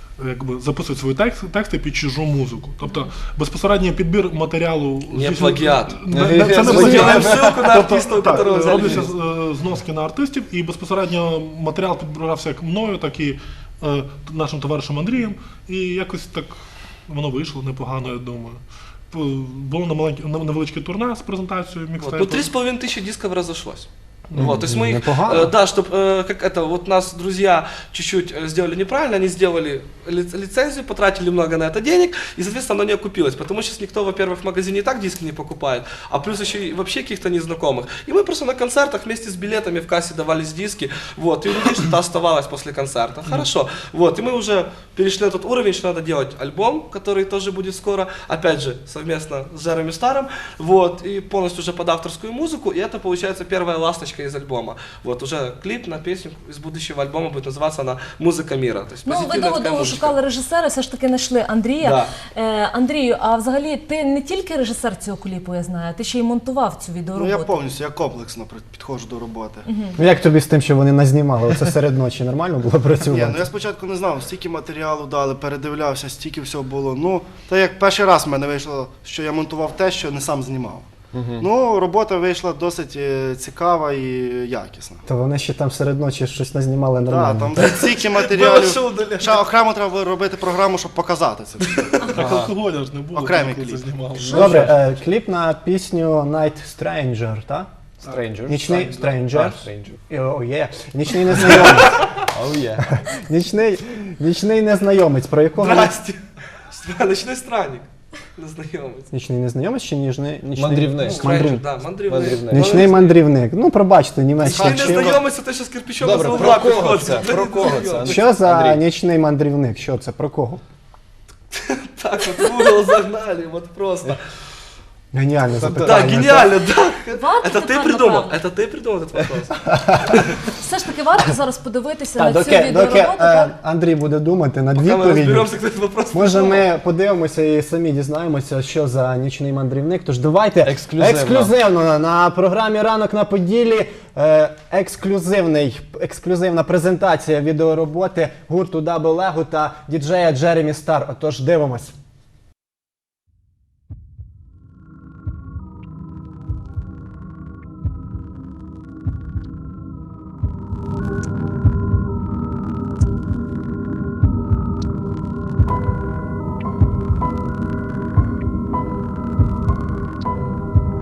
якби записують свої тексти, тексти під чужу музику. Тобто безпосередній підбір матеріалу Не здійснюється- плагіат. Це не плагіат. Тобто, ссылку на артиста, у Робляться зноски на артистів, і безпосередньо матеріал підбирався як мною, так і е, нашим товаришем Андрієм. І якось так воно вийшло непогано, я думаю. Було на маленьке- невеличке турне з презентацією ну, мікстейпу. Вот, ну, 3,5 тисячі дисков разошлось. Вот, то есть мы их, непогано. э, да, чтобы, как это, вот нас друзья чуть-чуть э, сделали неправильно, они сделали ли- лицензию, потратили много на это денег, и, соответственно, оно не окупилось, потому что сейчас никто, во-первых, в магазине и так диски не покупает, а плюс еще и вообще каких-то незнакомых. И мы просто на концертах вместе с билетами в кассе давались диски, вот, и у людей что-то оставалось после концерта. Хорошо, вот, и мы уже перешли на тот уровень, что надо делать альбом, который тоже будет скоро, опять же, совместно с Джереми Старом, вот, и полностью уже под авторскую музыку, и это получается первая ласточка музыка из альбома. Вот уже кліп на пісню із будущего альбома будет называться она «Музыка мира». То тобто есть Ну, ви довго довго шукали режисера, все ж таки знайшли Андрія. Е, Андрію, а взагалі ти не тільки режисер цього кліпу, я знаю, ти ще й монтував цю Ну я повністю, я комплексно при- підходжу до роботи. Ну як тобі з тим, що вони назнімали це серед ночі нормально було Ні, ну я спочатку не знав, стільки матеріалу дали, передивлявся, стільки всього було. Ну, та як перший раз в мене вийшло, що я монтував те, що не сам знімав. Ну, робота вийшла досить е, цікава і якісна. То вони ще там серед ночі щось назнімали Так, нормально. там стільки матеріалів. Ще окремо треба було робити програму, щоб показати це. Так алкоголя ж не було, Окремий коли це кліп. знімали. Добре, е, кліп на пісню Night Stranger, так? Stranger. Нічний Stranger. А, Stranger. І, О, є. Нічний незнайомець. Oh, yeah. Нічний, нічний незнайомець, про якого ми- Здрасте. Ночной странник. Незнайомець. Нічний незнайомець чи ніжний? Нічний... Мандрівник. Ну, мандрів- да, мандрівник. Мандрівник. Нічний мандрівник. Ну, пробачте, німецький. німецький. незнайомець, те, що з кирпичом Добре, з про кого це? Про кого це? Що за Андрій. нічний мандрівник? Що це? Про кого? Так, от в угол загнали, от просто. Гениальное запитання. Да, гениально, да. Это ти напевно, придумав? правда. Это ти придумав этот вопрос? Все ж таки варто зараз подивитися на цю доки, відеороботу. Е, Андрій буде думати над Пока мы відповіддю, Може, ми подивимося і самі дізнаємося, що за нічний мандрівник. Тож давайте Ексклюзивно. на- програмі Ранок на поділі. Е, ексклюзивний, ексклюзивна презентація відеороботи гурту Double Lego та діджея Джеремі Стар. Отож, дивимось.